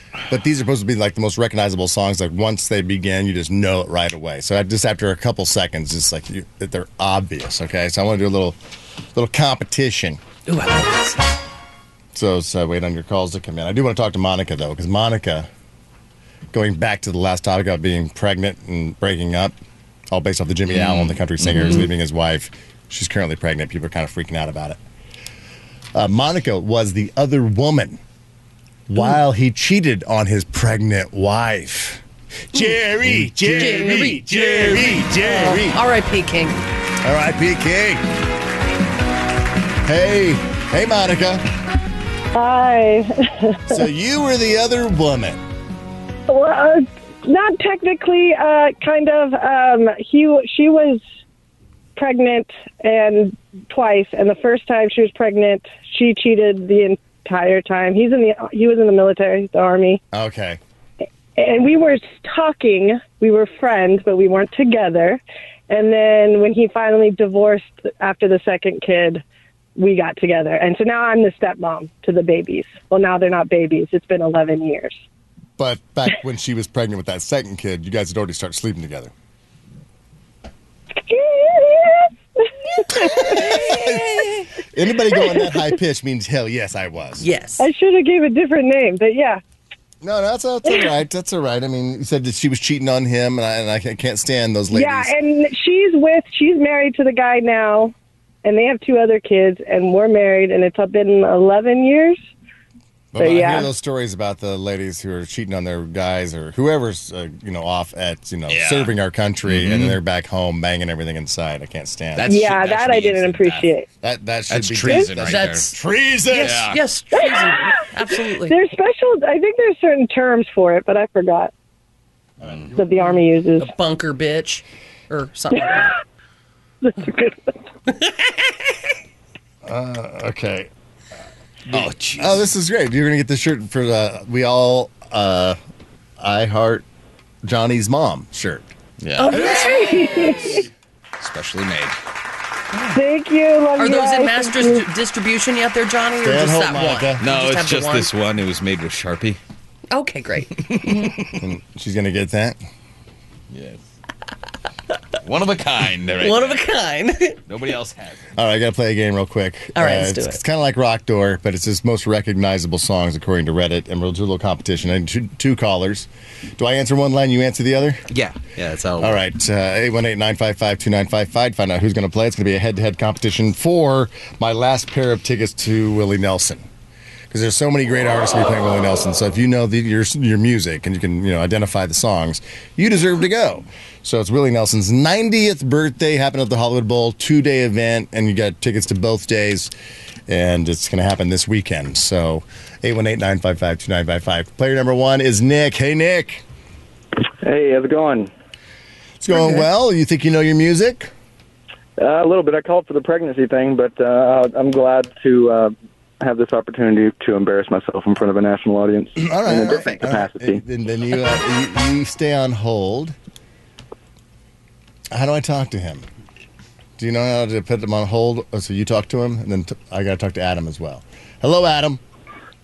but these are supposed to be like the most recognizable songs. Like once they begin, you just know it right away. So I, just after a couple seconds, it's like you, that they're obvious. Okay, so I want to do a little little competition. Ooh, I love this. So, so I wait on your calls to come in. I do want to talk to Monica though, because Monica, going back to the last topic about being pregnant and breaking up, all based off the Jimmy Allen, the country singer, is leaving his wife. She's currently pregnant. People are kind of freaking out about it. Uh, Monica was the other woman while he cheated on his pregnant wife. Jerry, Jerry, Jerry. Jerry, Jerry. R.I.P. King. R.I.P. King. Hey, hey, Monica. Hi. So you were the other woman. well, uh, not technically, uh, kind of. Um, he, she was pregnant and twice, and the first time she was pregnant, she cheated the entire time. He's in the, he was in the military, the army, Okay. and we were talking. We were friends, but we weren't together. And then when he finally divorced after the second kid, we got together. And so now I'm the stepmom to the babies. Well, now they're not babies. It's been 11 years. But back when she was pregnant with that second kid, you guys had already started sleeping together. Anybody going that high pitch means hell yes, I was. Yes. I should have gave a different name, but yeah. No, no, that's, that's all right. That's all right. I mean, you said that she was cheating on him, and I, and I can't- can't stand those ladies. Yeah, and she's with she's married to the guy now and they have two other kids and we're married and it's been 11 years. but I yeah. hear those stories about the ladies who are cheating on their guys or whoever's, uh, you know, off at, you know, Yeah. Mm-hmm. serving our country, and then they're back home banging everything inside. I can't stand That's- it. yeah, that's that I me, didn't isn't appreciate. That that should That's be treason right That's- there. Treason. Yeah. Yes, treason. absolutely. There's special I think there's certain terms for it, but I forgot that the army uses. Bunker bitch, or something. like that. That's a good one. Okay. Oh, jeez. Oh, this is great. You're gonna get the shirt for the we all uh I heart Johnny's mom shirt. yeah. That's oh, right. Specially made. Thank you. Love Are you those guys. in Thank mass you. dis- distribution yet there, Johnny, or Stay at just home, that Monica. one? No, You it's have the just one? this one. It was made with Sharpie. Okay, great. She's gonna get that. Yes. one of a kind. Right one of a kind. Nobody else has it. All right, I gotta play a game real quick. Uh, All right, let's do it's, it. It's kind of like Rock Door, but it's his most recognizable songs according to Reddit, and we'll do a little competition. And two, two callers. Do I answer one line? You answer the other. Yeah. Yeah, that's how. All right, uh, eight one eight nine five five two nine five five. Find out who's gonna play. It's gonna be a head to head competition for my last pair of tickets to Willie Nelson. Because there's so many great artists to be playing Willie Nelson. So if you know the, your your music and you can you know identify the songs, you deserve to go. So it's Willie Nelson's 90th birthday happened at the Hollywood Bowl two day event, and you got tickets to both days, and it's gonna happen this weekend. So eight one eight nine five five two nine five five. Player number one is Nick. Hey Nick, Hey, how's it going? it's going well. You think you know your music? Uh, a little bit. I called for the pregnancy thing, but uh, I'm glad to uh, have this opportunity to embarrass myself in front of a national audience All right. in a all right, different all right. capacity. And then you, uh, you you stay on hold. How do I talk to him? Do you know how to put him on hold? Oh, so you talk to him, and then t- I got to talk to Adam as well. Hello, Adam.